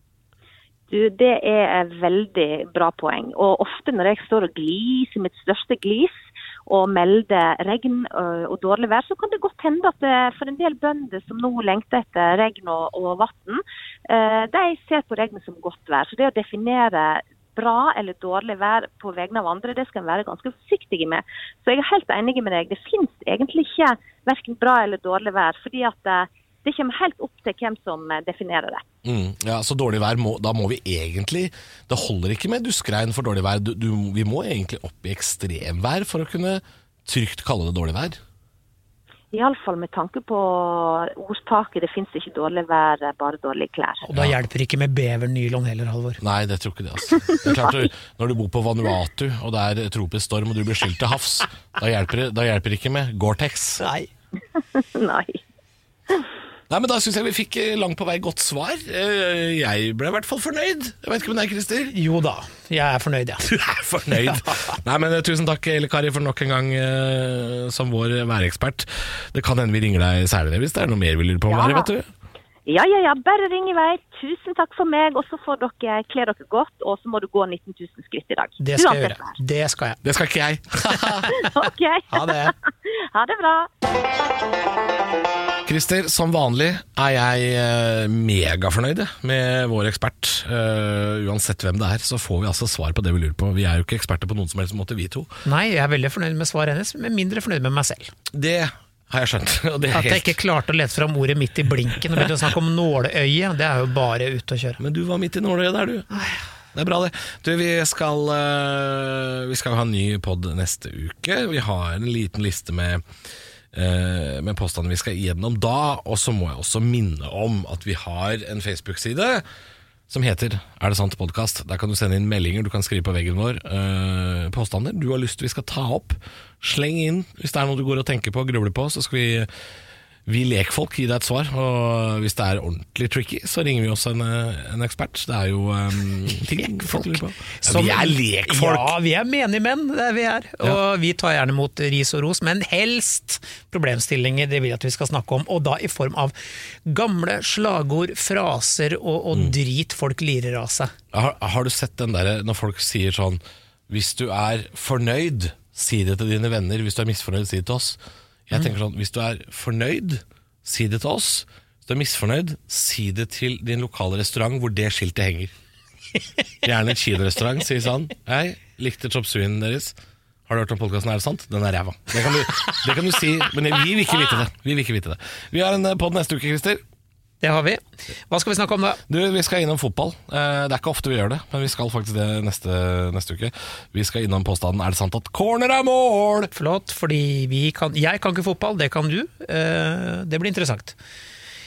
Du, Det er et veldig bra poeng. Og ofte når jeg står og gliser mitt største glis og melder regn og dårlig vær, så kan det godt hende at det, for en del bønder som nå lengter etter regn og, og vann, de ser på regnet som godt vær. Så det å definere bra eller dårlig vær på vegne av andre, det skal en være ganske forsiktig med. Så jeg er helt enig med deg. Det finnes egentlig ikke verken bra eller dårlig vær. fordi at eh, det kommer helt opp til hvem som eh, definerer det. Mm, ja, Så dårlig vær, må, da må vi egentlig Det holder ikke med duskregn for dårlig vær. Du, du, vi må egentlig opp i ekstremvær for å kunne trygt kalle det dårlig vær. Iallfall med tanke på ordtaket 'det fins ikke dårlig vær, bare dårlige klær'. Og da hjelper det ikke med bevernylon heller, Halvor. Nei, det tror ikke det. altså. Det er klart, du- Når du bor på Vanuatu og det er tropisk storm og du blir skylt til havs, da hjelper det, da hjelper det ikke med Gore-Tex. Nei. Nei. Nei, men Da syns jeg vi fikk eh, langt på vei godt svar. Eh, Jeg ble i hvert fall fornøyd. Jeg vet ikke med deg, Christer? Jo da, jeg er fornøyd, ja. Du er fornøyd. Nei, men eh, Tusen takk, Elle Kari, for nok en gang som vår værekspert. Det kan hende vi ringer deg særlig hvis det er noe mer vi lurer på om Ja. været, vet du. Ja, ja, ja. Bare ring i vei. Tusen takk for meg. Og så får dere kle dere godt, og så må du gå 19 000 skritt i dag. Det skal jeg gjøre. Det skal jeg. Det skal ikke jeg. Ok. Ha det. Ha det bra. Christer, som vanlig er jeg eh, megafornøyd med vår ekspert. Eh, uansett hvem det er, så får vi altså svar på det vi lurer på. Vi er jo ikke eksperter på noen som helst måte, vi to. Nei, jeg er veldig fornøyd med svaret hennes, men mindre fornøyd med meg selv. Det har jeg skjønt. At jeg helt... ikke klarte å lete fram ordet midt i blinken og begynte å snakke om nåløye, det er jo bare ute å kjøre. Men du var midt i nåløyet der, du. Det er bra, det. Du, vi skal, eh, vi skal ha en ny pod neste uke. Vi har en liten liste med, eh, med påstandene vi skal gjennom da. Og så må jeg også minne om at vi har en Facebook-side som heter Er det sant podkast. Der kan du sende inn meldinger, du kan skrive på veggen vår eh, påstander du har lyst til vi skal ta opp. Sleng inn hvis det er noe du går og tenker på og grubler på, så skal vi vi lekfolk gi deg et svar, og hvis det er ordentlig tricky, så ringer vi også en, eh, en ekspert. Det er jo um, ting lekfolk. Ja, vi er lekfolk! Ja, vi er menige menn, det er vi er. Og vi tar gjerne mot ris og ros, men helst problemstillinger det vil jeg at vi skal snakke om. Og da i form av gamle slagord, fraser og, Mm. drit folk lirer av seg. Har, har du sett den derre når folk sier sånn Hvis du er fornøyd, si det til dine venner. Hvis du er misfornøyd, si det til oss. Jeg tenker sånn, Hvis du er fornøyd, si det til oss. Hvis du er misfornøyd, si det til din lokale restaurant hvor det skiltet henger. Gjerne en kinorestaurant. sier sånn Jeg likte chop sueen deres. Har du hørt om podkasten Er det sant? Den er ræva. Det kan, du, det kan du si, men vi vil ikke vite det. Vi vil ikke vite det. Vi har en pod neste uke, Christer. Det har vi. Hva skal vi snakke om da? Du, Vi skal innom fotball. Eh, Det er ikke ofte vi gjør det, men vi skal faktisk det neste, neste uke. Vi skal innom påstanden Er det sant at corner er mål? Flott, fordi vi kan, jeg kan ikke fotball, det kan du. Eh, Det blir interessant.